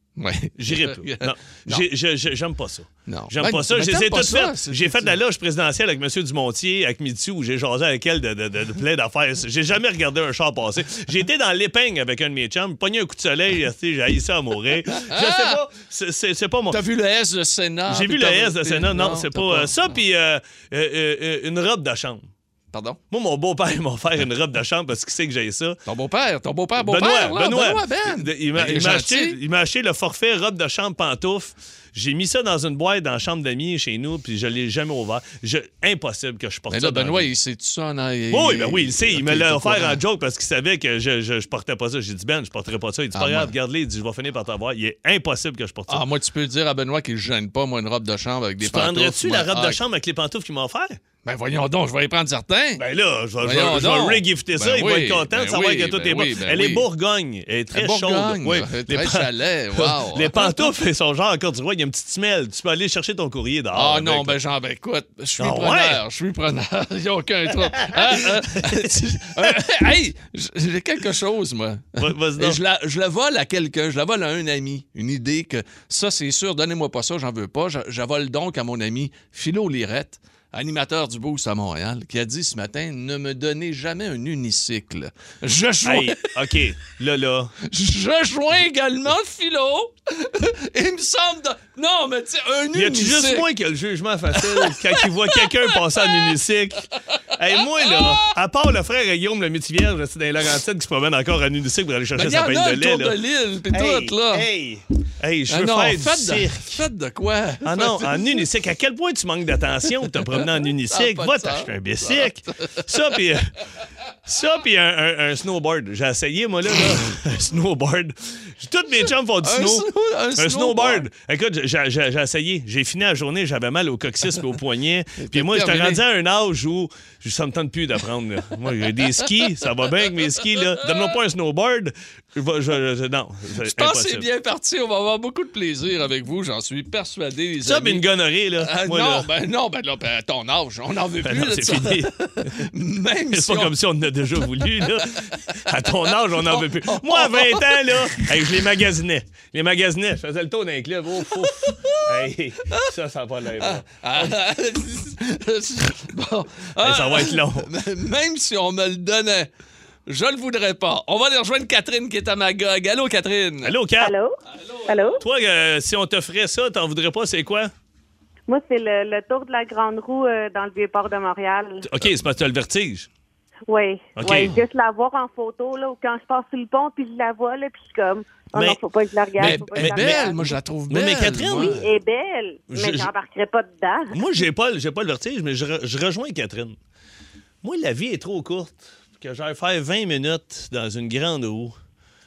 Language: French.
Ouais. J'irai pas. Non, J'ai- je- je- j'aime pas ça. Euh, Non. J'aime Ben, pas ça. ben, J'ai t'aimes essayé pas tout ça, fait. c'est- J'ai fait de la loge présidentielle avec M. Dumontier, avec Mitsu, où j'ai jasé avec elle de, de- de- de plein d'affaires. J'ai jamais regardé un char passer. J'ai été dans l'épingle avec un de mes chums, pogné un coup de soleil, esti, j'ai haï ça à mourir. Je sais pas, c'est- c'est c'est pas mon. T'as vu le S de Sénat? J'ai puis vu le t'as- S de Sénat, non, c'est t'as pas euh, ça, puis euh, euh, euh, une robe de chambre. Pardon? Moi, mon beau-père m'a offert une robe de chambre parce qu'il sait que j'ai ça. Ton beau-père, ton beau-père, beau-père. Benoît, là, Benoît. Ben. Il- Il m'a est il m'a gentil. acheté, il m'a acheté le forfait robe de chambre pantoufle. J'ai mis ça dans une boîte dans la chambre d'amis chez nous, puis je l'ai jamais ouvert. Je- impossible que je porte Mais ça. là, dans la Benoît, vie. il sait tout ça. Non? Il- Oui, ben oui, il sait. Ok, il me l'a t'es offert courant. en joke parce qu'il savait que je, je, je portais pas ça. J'ai dit, Ben, je porterai pas ça. Il dit, Ah, pas moi. grave, regarde-le. Il dit, je vais finir par t'avoir. Il est impossible que je porte ça. Ah, moi, tu peux dire à Benoît qu'il ne gêne pas, moi, une robe de chambre avec des tu prendrais-tu pantoufles, la moi? robe Ah, de chambre avec les pantoufles qu'il m'a offert? Ben voyons donc, je vais y prendre certains. Ben là, je vais, je vais- Voyons je vais donc. regifter ça. Ben il oui, va être content ben de savoir oui, que tout ben est bon. oui, ben Elle oui. est bourgogne. Elle est très La Bourgogne, chaude. Oui. euh, Les très pan- chalet, wow. Les pantoufles, ils sont genre encore du roi. Il y a une petite semelle. Tu peux aller chercher ton courrier dehors. Ah avec, non, là. ben Jean, ben écoute, je suis Ah preneur, je suis preneur, il n'y a aucun trouble. Ah, ah, tu- euh, hey, j'ai quelque chose, moi. Va- vas-y Et donc. je, la, je la vole à quelqu'un, je la vole à un ami, une idée que ça c'est sûr, donnez-moi pas ça, j'en veux pas. Je, je la vole donc à mon ami Philo Lirette, animateur du Boost à Montréal, qui a dit ce matin, ne me donnez jamais un unicycle. Je joue. Hey, OK. Là, là. Je joins également Philo. Il me semble. de- Non, mais tu sais, un Y a-tu unicycle. juste moi qui a le jugement facile quand il voit quelqu'un passer en unicycle? Hey, moi, là, à part le frère et Guillaume le métivier, je suis dans les Laurentides qui se promène encore en unicycle pour aller Ben, chercher Il y sa en paille a de autour lait, de là. l'île, pis Hey, tout, là. Hey, hey, je Ah veux non, faire du faites, de, cirque. faites de quoi? Ah non, en unicycle. À quel point tu manques d'attention pour te promener en Ça unicycle? a pas Va de sens. t'acheter un bicycle. Ça, puis euh, ça, puis un, un- un snowboard. J'ai essayé, moi, là, là, un snowboard. Toutes mes chums font du Un snow. snow- un snowboard. snowboard. Écoute, j'ai- j'ai j'ai essayé. J'ai fini la journée, j'avais mal au coccyx et au poignet. Puis moi, terminé. j'étais rendu à un âge où Je- Ça me tente plus d'apprendre. là. Moi, j'ai des skis, ça va bien avec mes skis. là. Donne-moi pas un snowboard. Je, vais- je- je- non, Je pense que Ah, c'est bien parti. On va avoir beaucoup de plaisir avec vous, j'en suis persuadé, les Ça, mais amis. une gonnerie, là. Ah, Moi, non, là, ben non, ben là, ben, à ton âge, on n'en veut ben plus non, de c'est ça. fini. Même C'est si pas on- comme si on en a déjà voulu, là. À ton âge, on en veut plus. Moi, à 20 ans, là, hey, je les magasinais. Je Les magasinais. Je faisais le tour d'un club. Oh, ouf. Hey, ça, ça n'a pas l'air. là. Ah, ah, bon, Hey, ah, ça va être long. Même si on me le donnait, je le voudrais pas. On va aller rejoindre Catherine qui est à Magog. Allô, Catherine? Allô, Kat? Allô? Allô? Toi, euh, si on t'offrait ça, t'en voudrais pas, c'est quoi? Moi, c'est le, le tour de la Grande Roue euh, dans le Vieux-Port de Montréal. OK, c'est parce que t'as le vertige. Oui. OK. oui. Juste la voir en photo, là, ou quand je passe sur le pont, puis je la vois, là, puis je suis comme, oh Mais- non, faut pas que je la regarde. Mais, faut pas que mais je la belle, regarde. moi, je la trouve Oui, belle. mais Catherine, moi. Oui, elle est belle, mais Je- je- j'embarquerai pas dedans. Moi, j'ai pas, le- j'ai pas le vertige, mais je, re- je rejoins Catherine. Moi, la vie est trop courte pour que j'aille faire 20 minutes dans une grande roue